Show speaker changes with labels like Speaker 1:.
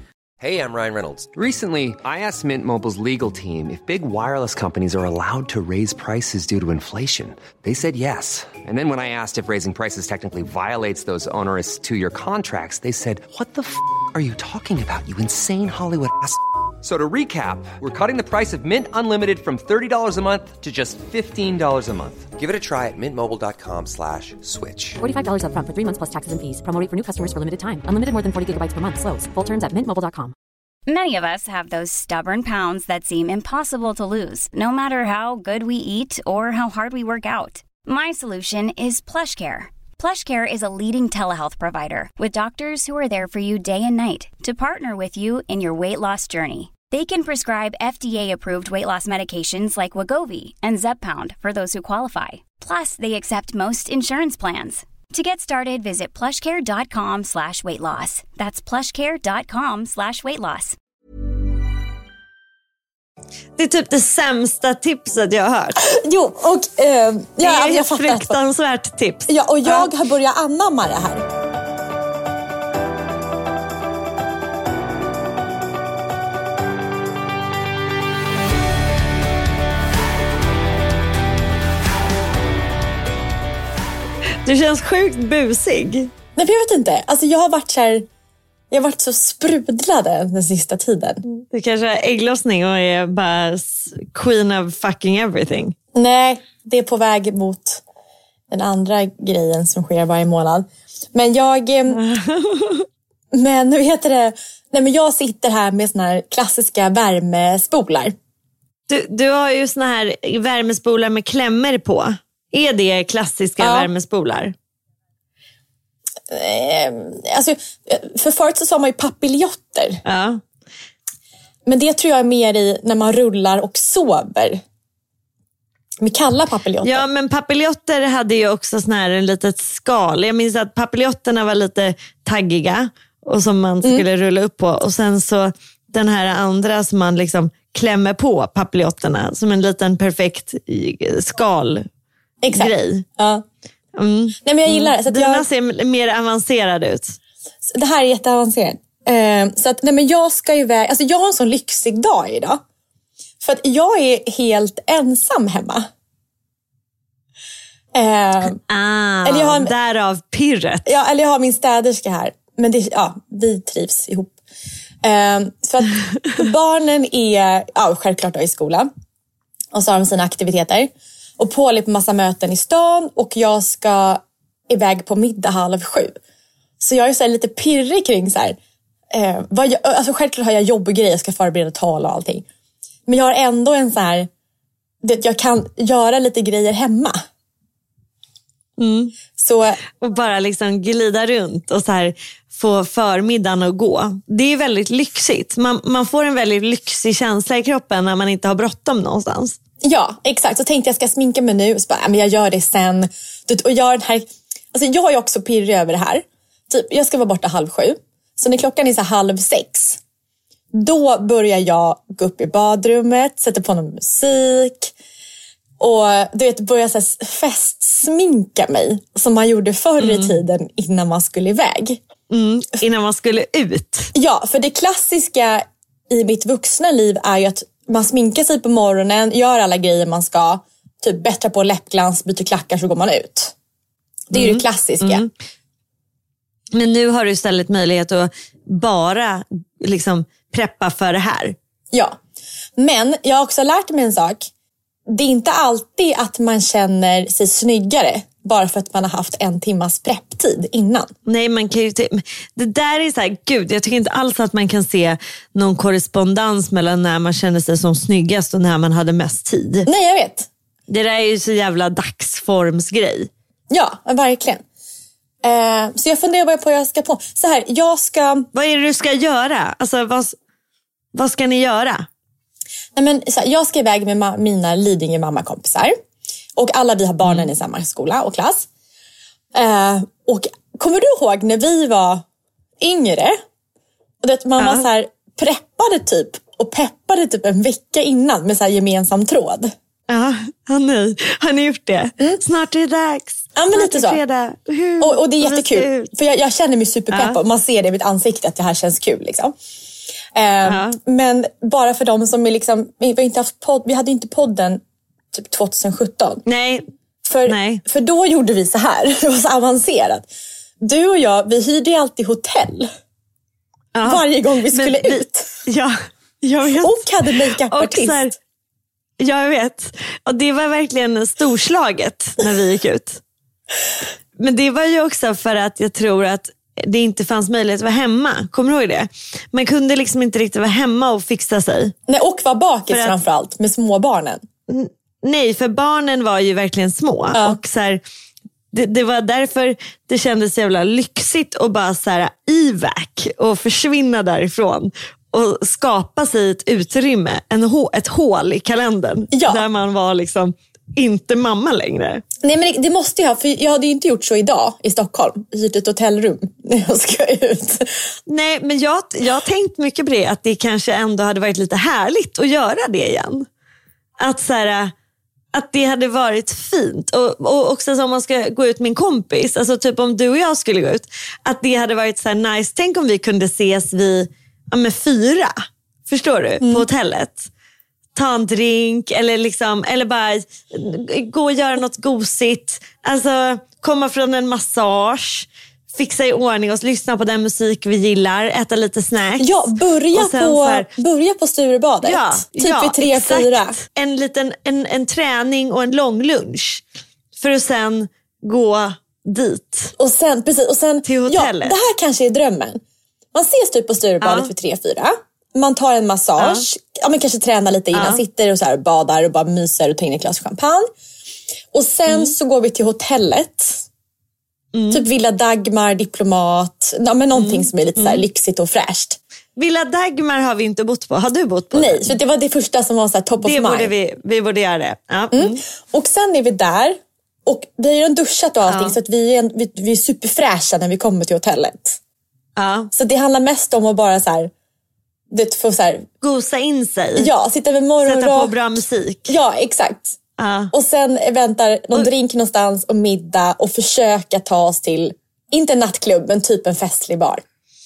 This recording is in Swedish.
Speaker 1: Hey, I'm Ryan Reynolds. Recently, I asked Mint Mobile's legal team if big wireless companies are allowed to raise prices due to inflation. They said yes. And then when I asked if raising prices technically violates those onerous two year contracts, they said, What the f are you talking about, you insane Hollywood ass? F- So to recap, we're cutting the price of Mint Unlimited from $30 a month to just $15 a month. Give it a try at mintmobile.com slash switch.
Speaker 2: $45 upfront for three months plus taxes and fees. Promo rate for new customers for limited time. Unlimited more than 40 gigabytes per month. Slows. Full terms at mintmobile.com.
Speaker 3: Many of us have those stubborn pounds that seem impossible to lose, no matter how good we eat or how hard we work out. My solution is PlushCare. PlushCare is a leading telehealth provider with doctors who are there for you day and night to partner with you in your weight loss journey. They can prescribe FDA-approved weight loss medications like Wagovi and Zepbound for those who qualify. Plus, they accept most insurance plans. To get started, visit plushcare.com slash weight loss. That's plushcare.com slash weight loss.
Speaker 4: Det är typ det sämsta tipset jag har hört.
Speaker 5: Jo, och eh,
Speaker 4: Det
Speaker 5: ja,
Speaker 4: är
Speaker 5: jag
Speaker 4: ett
Speaker 5: fattar.
Speaker 4: fruktansvärt tips.
Speaker 5: Ja, och jag har börjat anamma det här.
Speaker 4: Du känns sjukt busig.
Speaker 5: Nej, jag vet inte. Alltså, jag har varit så här, jag har varit så sprudlade den sista tiden.
Speaker 4: Du kanske har ägglossning och är bara queen of fucking everything.
Speaker 5: Nej, det är på väg mot den andra grejen som sker varje månad. Men jag... men nu heter det... Nej, men jag sitter här med såna här klassiska värmespolar.
Speaker 4: Du, du har ju såna här värmespolar med klämmor på. Är det klassiska
Speaker 5: Ja.
Speaker 4: värmespolar?
Speaker 5: Eh, alltså, för förut så sa man ju papiljotter.
Speaker 4: Ja.
Speaker 5: Men det tror jag är mer i när man rullar och sover. Med kalla papiljotter.
Speaker 4: Ja, men papiljotter hade ju också sån här en litet skal. Jag minns att papilotterna var lite taggiga och som man skulle rulla upp på. Och sen så den här andra som man liksom klämmer på papilotterna som en liten perfekt skal
Speaker 5: Exakt.
Speaker 4: grej.
Speaker 5: Ja.
Speaker 4: Mm.
Speaker 5: Nej, men jag gillar det. Så att
Speaker 4: Dina
Speaker 5: jag,
Speaker 4: ser mer avancerade ut.
Speaker 5: det här är jätteavancerat. Eh, så att, nej, men jag ska iväg. Alltså jag har en sån lyxig dag idag. För att jag är helt ensam hemma. Eh,
Speaker 4: Ah,
Speaker 5: Eller jag har en-
Speaker 4: Därav pirret.
Speaker 5: ja, eller jag har min städerska här. Men det, ja, vi trivs ihop. Eh, för att barnen är ja, självklart då i skolan. Och så har de sina aktiviteter. Och Paul är på massa möten i stan och jag ska iväg på middag halv sju. Så jag är så lite pirrig kring så här. Eh, vad jag, alltså självklart har jag jobb och grejer, jag ska förbereda tal och allting. Men jag har ändå en så här, jag kan göra lite grejer hemma. Så
Speaker 4: Och bara liksom glida runt och så här få förmiddagen att gå. Det är väldigt lyxigt. Man, man får en väldigt lyxig känsla i kroppen när man inte har bråttom någonstans.
Speaker 5: Ja, exakt. Så tänkte jag ska sminka mig nu. Så bara, "Ja, men jag gör det sen. Och gör den här... alltså, jag är också pirrig över det här. Typ, jag ska vara borta halv sju. Så när klockan är så halv sex. Då börjar jag gå upp i badrummet, sätta på någon musik. Och du vet, börja så här festsminka mig. Som man gjorde förr i tiden innan man skulle iväg.
Speaker 4: Innan man skulle ut.
Speaker 5: Ja, för det klassiska i mitt vuxna liv är ju att man sminkar sig på morgonen, gör alla grejer man ska, typ bättrar på läppglans, byter klackar så går man ut. Det är ju det klassiska.
Speaker 4: Men nu har du istället möjlighet att bara liksom preppa för det här.
Speaker 5: Ja. Men jag har också lärt mig en sak. Det är inte alltid att man känner sig snyggare bara för att man har haft en timmas prepptid innan.
Speaker 4: Nej, man kan ju det där är så här, gud, jag tycker inte alls att man kan se någon korrespondens mellan när man känner sig som snyggast och när man hade mest tid.
Speaker 5: Nej, jag vet.
Speaker 4: Det där är ju så jävla dagsformsgrej.
Speaker 5: Ja, verkligen. Eh, så jag funderar bara på vad jag ska på. Så här, jag ska...
Speaker 4: Vad är det du ska göra? Alltså, vad, vad ska ni göra?
Speaker 5: Nej, men, så här, jag ska iväg med mina Lidingö mammakompisar. Och alla vi har barnen
Speaker 4: Mm.
Speaker 5: i samma skola och klass. Eh, och kommer du ihåg när vi var yngre? Och det, man var så här, preppade typ och peppade typ en vecka innan med så här gemensam tråd.
Speaker 4: Ja, har ni, har ni gjort det? Snart är det dags.
Speaker 5: Ja, men lite så.
Speaker 4: fredag. Hur?
Speaker 5: Och, och det är jättekul. För jag, jag känner mig superpepp
Speaker 4: Ja.
Speaker 5: och man ser det i mitt ansikte att det här känns kul. Liksom. Eh,
Speaker 4: Ja.
Speaker 5: Men bara för de som är liksom, vi, har inte haft podd, vi hade inte podden typ 2017.
Speaker 4: Nej,
Speaker 5: För,
Speaker 4: Nej.
Speaker 5: för då gjorde vi så här, det var så avancerat. Du och jag, vi hyrde ju alltid hotell
Speaker 4: ja.
Speaker 5: varje gång vi
Speaker 4: Men
Speaker 5: skulle
Speaker 4: vi-
Speaker 5: ut.
Speaker 4: Ja, jag vet.
Speaker 5: Och hade makeupartist.
Speaker 4: jag vet. Och det var verkligen storslaget när vi gick ut. Men det var ju också för att jag tror att det inte fanns möjlighet att vara hemma. Kommer du ihåg det? Man kunde liksom inte riktigt vara hemma och fixa sig.
Speaker 5: Nej, och var bakis
Speaker 4: att-
Speaker 5: framförallt med småbarnen.
Speaker 4: Nej, för barnen var ju verkligen små.
Speaker 5: Ja.
Speaker 4: Och så här, det, det var därför det kändes så jävla lyxigt att bara så här, iväg och försvinna därifrån. Och skapa sig ett utrymme, en hå, ett hål i kalendern.
Speaker 5: Ja.
Speaker 4: Där man var liksom inte mamma längre.
Speaker 5: Nej men det, det måste jag, för jag hade ju inte gjort så idag i Stockholm. Hyrt ett hotellrum när jag ska ut.
Speaker 4: Nej, men jag, jag har tänkt mycket på det, att det kanske ändå hade varit lite härligt att göra det igen. Att så här, att det hade varit fint. Och, och också så om man ska gå ut med en kompis, alltså typ om du och jag skulle gå ut, att det hade varit så här nice. Tänk om vi kunde ses vid ja, med fyra, förstår du, på hotellet. Ta en drink eller, liksom, eller bara gå och göra något gosigt. Alltså komma från en massage, fixa i ordning och lyssna på den musik vi gillar, äta lite snacks.
Speaker 5: Ja, börja på,
Speaker 4: här-
Speaker 5: börja på Sturebadet.
Speaker 4: Ja,
Speaker 5: typ
Speaker 4: ja,
Speaker 5: vid tre,
Speaker 4: exakt.
Speaker 5: fyra.
Speaker 4: En, liten, en, en träning och en lång lunch. För att sen gå dit.
Speaker 5: Och sen, precis, och sen,
Speaker 4: Till
Speaker 5: Ja,
Speaker 4: hotellet.
Speaker 5: det här kanske är drömmen. Man ses typ på Sturebadet
Speaker 4: Ja.
Speaker 5: vid tre, fyra. Man tar en massage, ja. men kanske tränar lite innan,
Speaker 4: Ja.
Speaker 5: sitter och så här badar och bara myser och tar in ett glas champagne. Och sen
Speaker 4: Mm.
Speaker 5: så går vi till hotellet. Typ Villa Dagmar, Diplomat, ja, men någonting
Speaker 4: Mm.
Speaker 5: som är lite så här lyxigt och fräscht.
Speaker 4: Villa Dagmar har vi inte bott på. Har du bott på?
Speaker 5: Nej, så det var det första som var så här top of
Speaker 4: Det
Speaker 5: mind.
Speaker 4: borde vi, vi borde göra det. Ja. Mm.
Speaker 5: Och sen är vi där och vi har redan duschat och allting
Speaker 4: Ja.
Speaker 5: så att vi är, vi, vi är superfräscha när vi kommer till hotellet.
Speaker 4: Ja.
Speaker 5: Så det handlar mest om att bara så här, det, få så här,
Speaker 4: Gosa in sig.
Speaker 5: ja, sitta med
Speaker 4: Sätta på
Speaker 5: morgonrock.
Speaker 4: bra musik.
Speaker 5: Ja, exakt.
Speaker 4: Ja.
Speaker 5: Och sen väntar någon drink någonstans och middag och försöka ta oss till, inte en nattklubb, men typ en festlig bar.